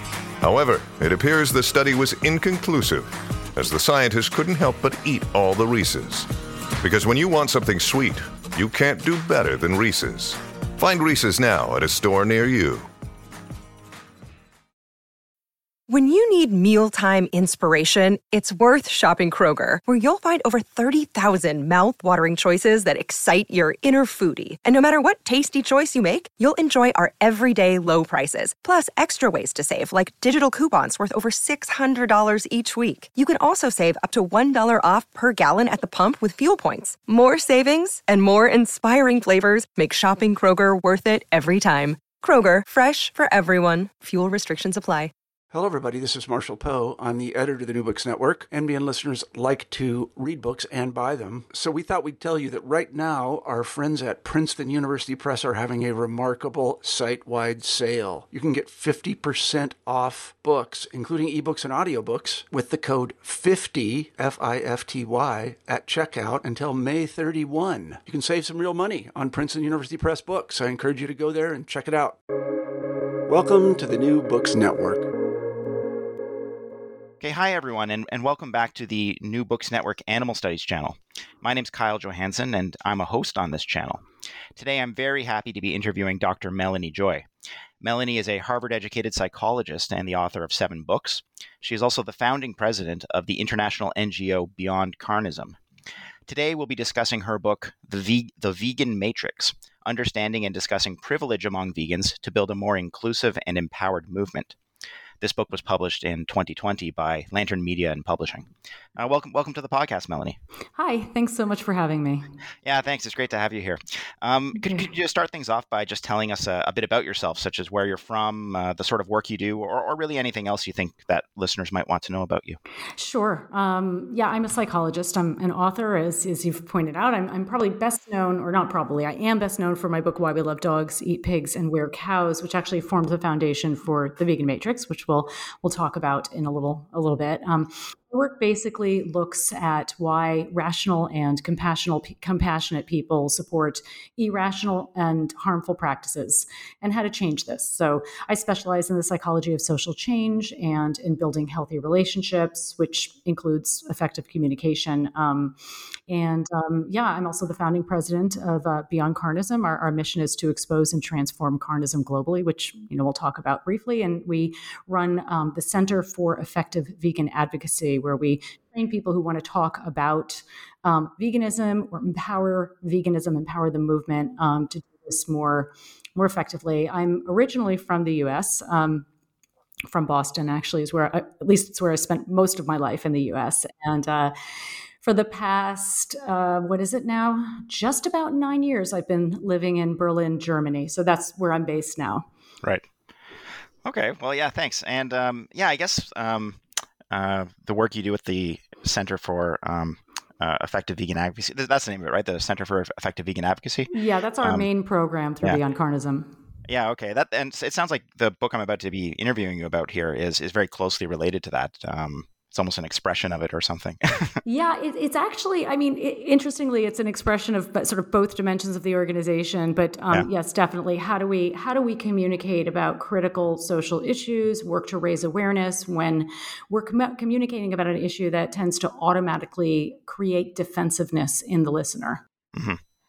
However, it appears the study was inconclusive, as the scientists couldn't help but eat all the Reese's. Because when you want something sweet, you can't do better than Reese's. Find Reese's now at a store near you. When you need mealtime inspiration, it's worth shopping Kroger, where you'll find over 30,000 mouthwatering choices that excite your inner foodie. And no matter what tasty choice you make, you'll enjoy our everyday low prices, plus extra ways to save, like digital coupons worth over $600 each week. You can also save up to $1 off per gallon at the pump with fuel points. More savings and more inspiring flavors make shopping Kroger worth it every time. Kroger, fresh for everyone. Fuel restrictions apply. Hello, everybody. This is Marshall Poe. I'm the editor of the New Books Network. NBN listeners like to read books and buy them. So we thought we'd tell you that right now, our friends at Princeton University Press are having a remarkable site wide sale. You can get 50% off books, including ebooks and audiobooks, with the code 50, F I F T Y, at checkout until May 31. You can save some real money on Princeton University Press books. I encourage you to go there and check it out. Welcome to the New Books Network. Okay, hi everyone, and, and welcome back to the New Books Network Animal Studies channel. My name is Kyle Johansson, and I'm a host on this channel. Today, I'm very happy to be interviewing Dr. Melanie Joy. Melanie is a Harvard educated psychologist and the author of seven books. She is also the founding president of the international NGO Beyond Carnism. Today, we'll be discussing her book, The, Ve- the Vegan Matrix Understanding and Discussing Privilege Among Vegans to Build a More Inclusive and Empowered Movement. This book was published in 2020 by Lantern Media and Publishing. Uh, welcome, welcome to the podcast, Melanie. Hi, thanks so much for having me. Yeah, thanks. It's great to have you here. Um, could, could, you start things off by just telling us a, a bit about yourself, such as where you're from, uh, the sort of work you do, or, or, really anything else you think that listeners might want to know about you? Sure. Um, yeah, I'm a psychologist. I'm an author, as, as you've pointed out. I'm, I'm probably best known, or not probably, I am best known for my book, Why We Love Dogs, Eat Pigs, and Wear Cows, which actually formed the foundation for the Vegan Matrix, which we'll we'll talk about in a little a little bit. Um, work basically looks at why rational and compassionate, compassionate people support irrational and harmful practices and how to change this. So, I specialize in the psychology of social change and in building healthy relationships, which includes effective communication. Um, and um, yeah, I'm also the founding president of uh, Beyond Carnism. Our, our mission is to expose and transform carnism globally, which you know we'll talk about briefly. And we run um, the Center for Effective Vegan Advocacy where we train people who want to talk about um, veganism or empower veganism, empower the movement um, to do this more more effectively. I'm originally from the U.S. Um, from Boston, actually, is where I, at least it's where I spent most of my life in the U.S. and. Uh, for the past, uh, what is it now? Just about nine years, I've been living in Berlin, Germany. So that's where I'm based now. Right. Okay. Well, yeah. Thanks. And um, yeah, I guess um, uh, the work you do with the Center for um, uh, Effective Vegan Advocacy. That's the name of it, right? The Center for Effective Vegan Advocacy. Yeah, that's our um, main program through yeah. Beyond Carnism. Yeah. Okay. That and it sounds like the book I'm about to be interviewing you about here is is very closely related to that. Um, it's almost an expression of it or something. yeah, it, it's actually, I mean, it, interestingly, it's an expression of sort of both dimensions of the organization. But um, yeah. yes, definitely, how do we how do we communicate about critical social issues? Work to raise awareness when we're com- communicating about an issue that tends to automatically create defensiveness in the listener. Mm-hmm.